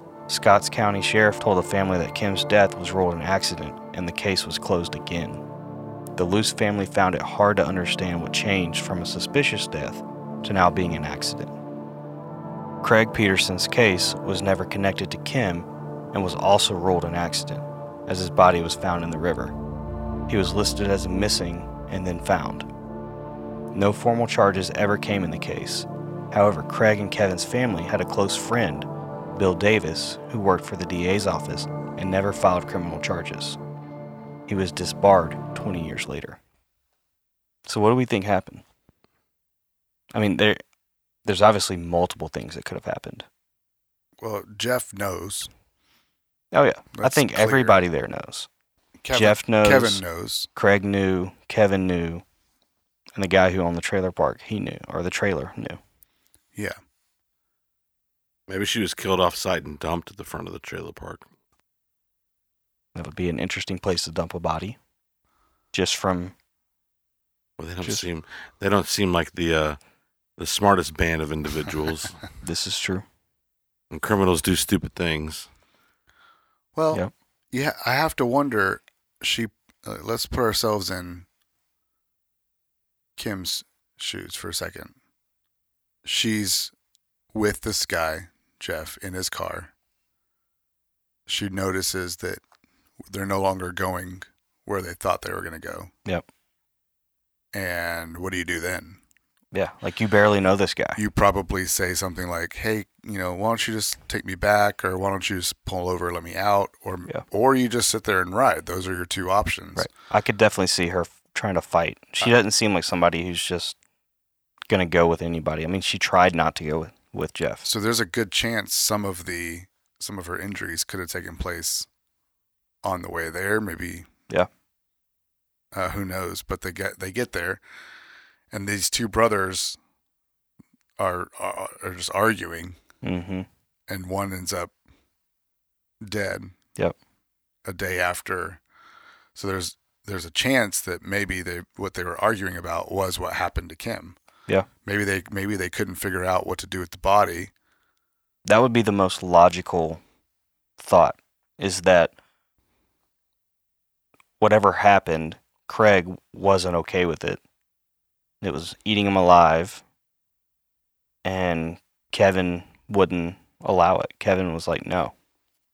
Scotts County Sheriff told the family that Kim's death was ruled an accident and the case was closed again. The Luce family found it hard to understand what changed from a suspicious death to now being an accident. Craig Peterson's case was never connected to Kim and was also ruled an accident, as his body was found in the river. He was listed as missing and then found. No formal charges ever came in the case. However, Craig and Kevin's family had a close friend, Bill Davis, who worked for the DA's office and never filed criminal charges. He was disbarred 20 years later. So, what do we think happened? I mean, there, there's obviously multiple things that could have happened. Well, Jeff knows. Oh yeah, I think clear. everybody there knows. Kevin, Jeff knows. Kevin knows. Craig knew. Kevin knew. And the guy who owned the trailer park, he knew, or the trailer knew. Yeah. Maybe she was killed off site and dumped at the front of the trailer park. That would be an interesting place to dump a body. Just from Well, they don't Just- seem they don't seem like the uh, the smartest band of individuals. this is true. and criminals do stupid things. Well, Yep. yeah, I have to wonder. She, uh, let's put ourselves in Kim's shoes for a second. She's with this guy, Jeff, in his car. She notices that they're no longer going where they thought they were going to go. Yep. And what do you do then? Yeah, like you barely know this guy. You probably say something like, "Hey, you know, why don't you just take me back, or why don't you just pull over, let me out, or Yeah. or you just sit there and ride." Those are your two options. Right. I could definitely see her f- trying to fight. She Uh, doesn't seem like somebody who's just gonna go with anybody. I mean, she tried not to go with, with Jeff. So there's a good chance some of the some of her injuries could have taken place on the way there. Maybe. Yeah. Uh, who knows? But they get they get there, and these two brothers are are, are just arguing, Mm-hmm. and one ends up dead. Yep. A day after, so there's there's a chance that maybe they what they were arguing about was what happened to Kim. Yeah. Maybe they maybe they couldn't figure out what to do with the body. That would be the most logical thought. Is that whatever happened, Craig wasn't okay with it. It was eating him alive, and Kevin wouldn't allow it. Kevin was like, "No."